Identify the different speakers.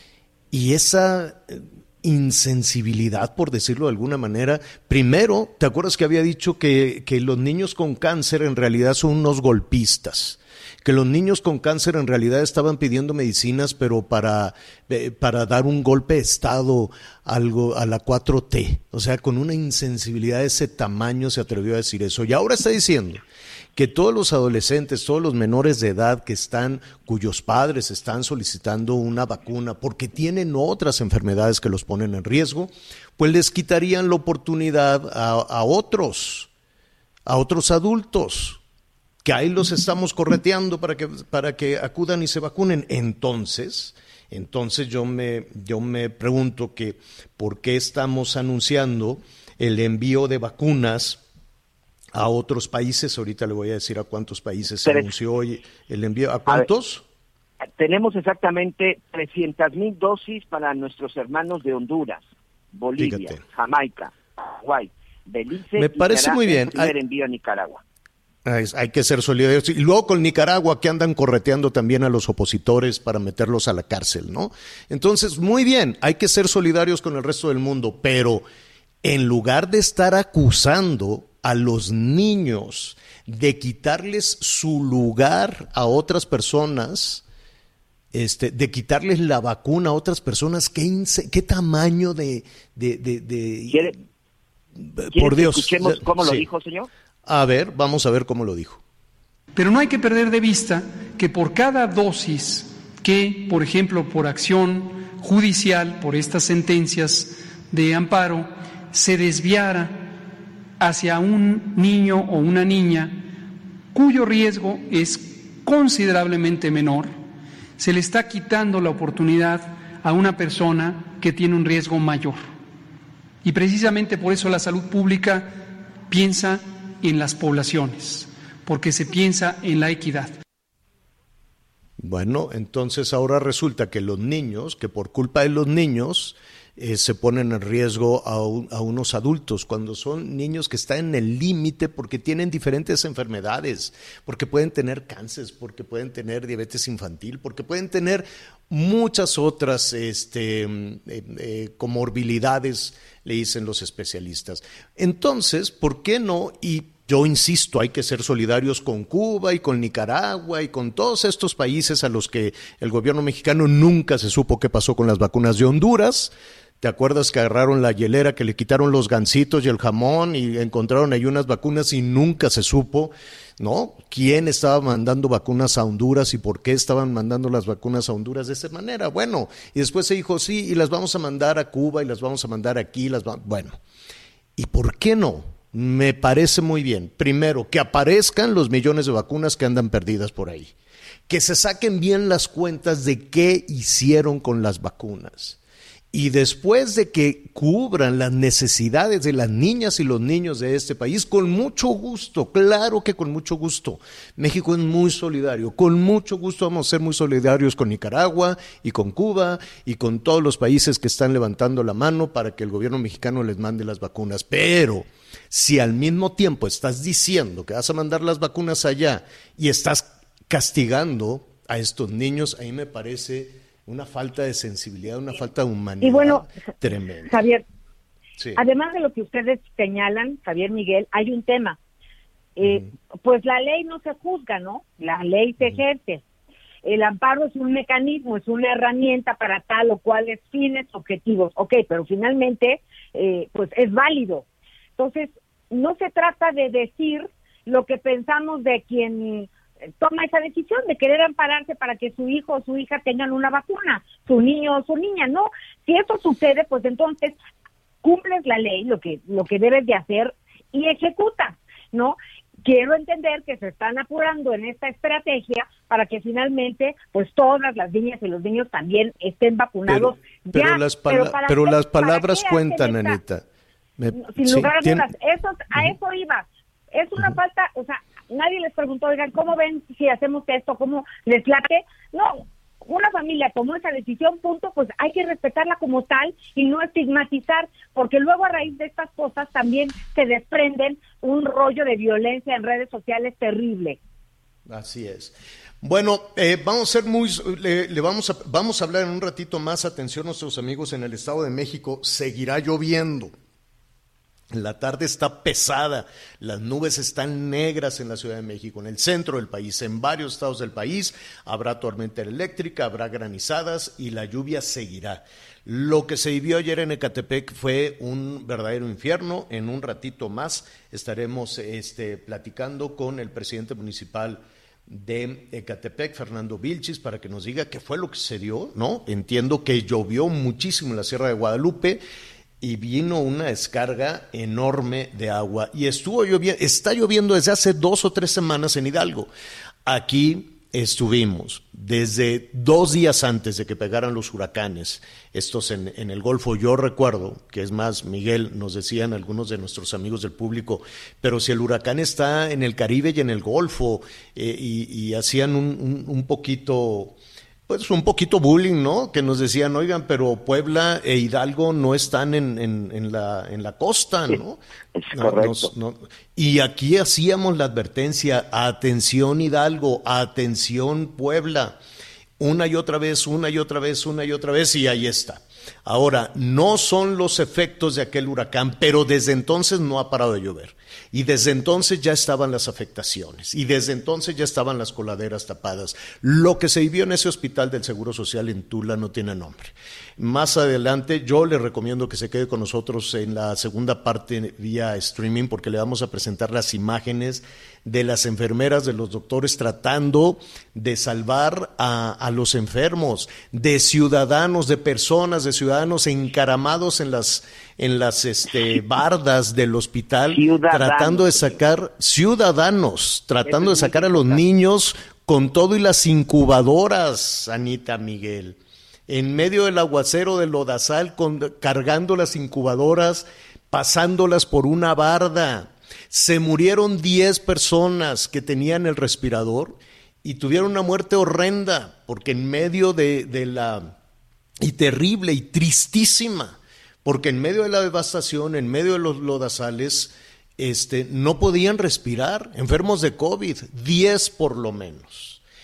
Speaker 1: Y esa insensibilidad, por decirlo de alguna manera, primero, ¿te acuerdas que había dicho que, que los niños con cáncer en realidad son unos golpistas? Que los niños con cáncer en realidad estaban pidiendo medicinas, pero para, eh, para dar un golpe de Estado algo, a la 4T. O sea, con una insensibilidad de ese tamaño se atrevió a decir eso. Y ahora está diciendo que todos los adolescentes, todos los menores de edad que están, cuyos padres están solicitando una vacuna porque tienen otras enfermedades que los ponen en riesgo, pues les quitarían la oportunidad a, a otros, a otros adultos que ahí los estamos correteando para que, para que acudan y se vacunen. Entonces, entonces yo me, yo me pregunto que por qué estamos anunciando el envío de vacunas a otros países. Ahorita le voy a decir a cuántos países se anunció hoy el envío. ¿A cuántos?
Speaker 2: tenemos exactamente 300 mil dosis para nuestros hermanos de Honduras, Bolivia, Jamaica, Hawaii, Belice.
Speaker 1: Me parece muy bien.
Speaker 2: El primer envío a Nicaragua.
Speaker 1: Hay que ser solidarios. Y luego con Nicaragua, que andan correteando también a los opositores para meterlos a la cárcel, ¿no? Entonces, muy bien, hay que ser solidarios con el resto del mundo, pero en lugar de estar acusando a los niños de quitarles su lugar a otras personas, este, de quitarles la vacuna a otras personas, qué, qué tamaño de... de,
Speaker 2: por Dios. Escuchemos cómo lo dijo, señor.
Speaker 1: A ver, vamos a ver cómo lo dijo.
Speaker 3: Pero no hay que perder de vista que por cada dosis que, por ejemplo, por acción judicial, por estas sentencias de amparo, se desviara hacia un niño o una niña cuyo riesgo es considerablemente menor, se le está quitando la oportunidad a una persona que tiene un riesgo mayor. Y precisamente por eso la salud pública piensa en las poblaciones, porque se piensa en la equidad.
Speaker 1: Bueno, entonces ahora resulta que los niños, que por culpa de los niños, eh, se ponen en riesgo a, unos adultos, cuando son niños que están en el límite porque tienen diferentes enfermedades, porque pueden tener cáncer, porque pueden tener diabetes infantil, porque pueden tener muchas otras este, eh, eh, comorbilidades, le dicen los especialistas. Entonces, ¿por qué no? Y Yo insisto, hay que ser solidarios con Cuba y con Nicaragua y con todos estos países a los que el gobierno mexicano nunca se supo qué pasó con las vacunas de Honduras. ¿Te acuerdas que agarraron la hielera, que le quitaron los gancitos y el jamón y encontraron ahí unas vacunas y nunca se supo, ¿no? ¿Quién estaba mandando vacunas a Honduras y por qué estaban mandando las vacunas a Honduras de esa manera? Bueno, y después se dijo, sí, y las vamos a mandar a Cuba y las vamos a mandar aquí, las bueno. ¿Y por qué no? Me parece muy bien. Primero, que aparezcan los millones de vacunas que andan perdidas por ahí. Que se saquen bien las cuentas de qué hicieron con las vacunas y después de que cubran las necesidades de las niñas y los niños de este país, con mucho gusto, claro que con mucho gusto. México es muy solidario, con mucho gusto vamos a ser muy solidarios con Nicaragua y con Cuba y con todos los países que están levantando la mano para que el gobierno mexicano les mande las vacunas. Pero si al mismo tiempo estás diciendo que vas a mandar las vacunas allá y estás castigando a estos niños, ahí me parece una falta de sensibilidad, una falta de humanidad
Speaker 4: y bueno,
Speaker 1: tremenda.
Speaker 4: Javier, además de lo que ustedes señalan, Javier Miguel, hay un tema. Eh, Pues la ley no se juzga, ¿no? La ley se ejerce. El amparo es un mecanismo, es una herramienta para tal o cuales fines, objetivos. Ok, pero finalmente, eh, pues es válido. Entonces, no se trata de decir lo que pensamos de quien toma esa decisión de querer ampararse para que su hijo o su hija tengan una vacuna, su niño o su niña, ¿no? Si eso sucede, pues entonces cumples la ley, lo que, lo que debes de hacer y ejecutas, ¿no? Quiero entender que se están apurando en esta estrategia para que finalmente, pues todas las niñas y los niños también estén vacunados.
Speaker 1: Pero, las, pero las palabras cuentan, Anita.
Speaker 4: sin lugar a dudas, eso, a eso iba. Es una falta, o sea, nadie les preguntó, oigan, ¿cómo ven si hacemos esto? ¿Cómo les late? No, una familia tomó esa decisión, punto, pues hay que respetarla como tal y no estigmatizar, porque luego a raíz de estas cosas también se desprenden un rollo de violencia en redes sociales terrible.
Speaker 1: Así es. Bueno, eh, vamos a ser muy, le, vamos, a, vamos a hablar en un ratito más. Atención, nuestros amigos en el Estado de México, seguirá lloviendo. La tarde está pesada, las nubes están negras en la Ciudad de México, en el centro del país, en varios estados del país habrá tormenta eléctrica, habrá granizadas y la lluvia seguirá. Lo que se vivió ayer en Ecatepec fue un verdadero infierno. En un ratito más estaremos este, platicando con el presidente municipal de Ecatepec, Fernando Vilchis, para que nos diga qué fue lo que se dio, ¿no? Entiendo que llovió muchísimo en la Sierra de Guadalupe y vino una descarga enorme de agua y estuvo lloviendo, está lloviendo desde hace dos o tres semanas en Hidalgo. Aquí estuvimos desde dos días antes de que pegaran los huracanes, estos en, el Golfo. Yo recuerdo, que es más, Miguel, nos decían algunos de nuestros amigos del público, pero si el huracán está en el Caribe y en el Golfo, eh, y, hacían un poquito pues un poquito bullying, ¿no? Que nos decían, oigan, pero Puebla e Hidalgo no están en, en, la, en la costa, ¿no?
Speaker 2: es correcto.
Speaker 1: y aquí hacíamos la advertencia, atención Hidalgo, atención Puebla, una y otra vez, una y otra vez, una y otra vez, y ahí está. Ahora, no son los efectos de aquel huracán, pero desde entonces no ha parado de llover. Y desde entonces ya estaban las afectaciones, y desde entonces ya estaban las coladeras tapadas. Lo que se vivió en ese hospital del Seguro Social en Tula no tiene nombre. Más adelante yo le recomiendo que se quede con nosotros en la segunda parte vía streaming porque le vamos a presentar las imágenes de las enfermeras, de los doctores tratando de salvar a, los enfermos, de ciudadanos, de personas, de ciudadanos encaramados en las, en las este, bardas del hospital, tratando de sacar ciudadanos, tratando de sacar a los niños con todo y las incubadoras, Anita Miguel. En medio del aguacero del lodazal, cargando las incubadoras, pasándolas por una barda. Se murieron 10 personas que tenían el respirador y tuvieron una muerte horrenda, porque en medio de, de la... y terrible y tristísima, porque en medio de la devastación, en medio de los lodazales, este, no podían respirar, enfermos de COVID, 10 por lo menos.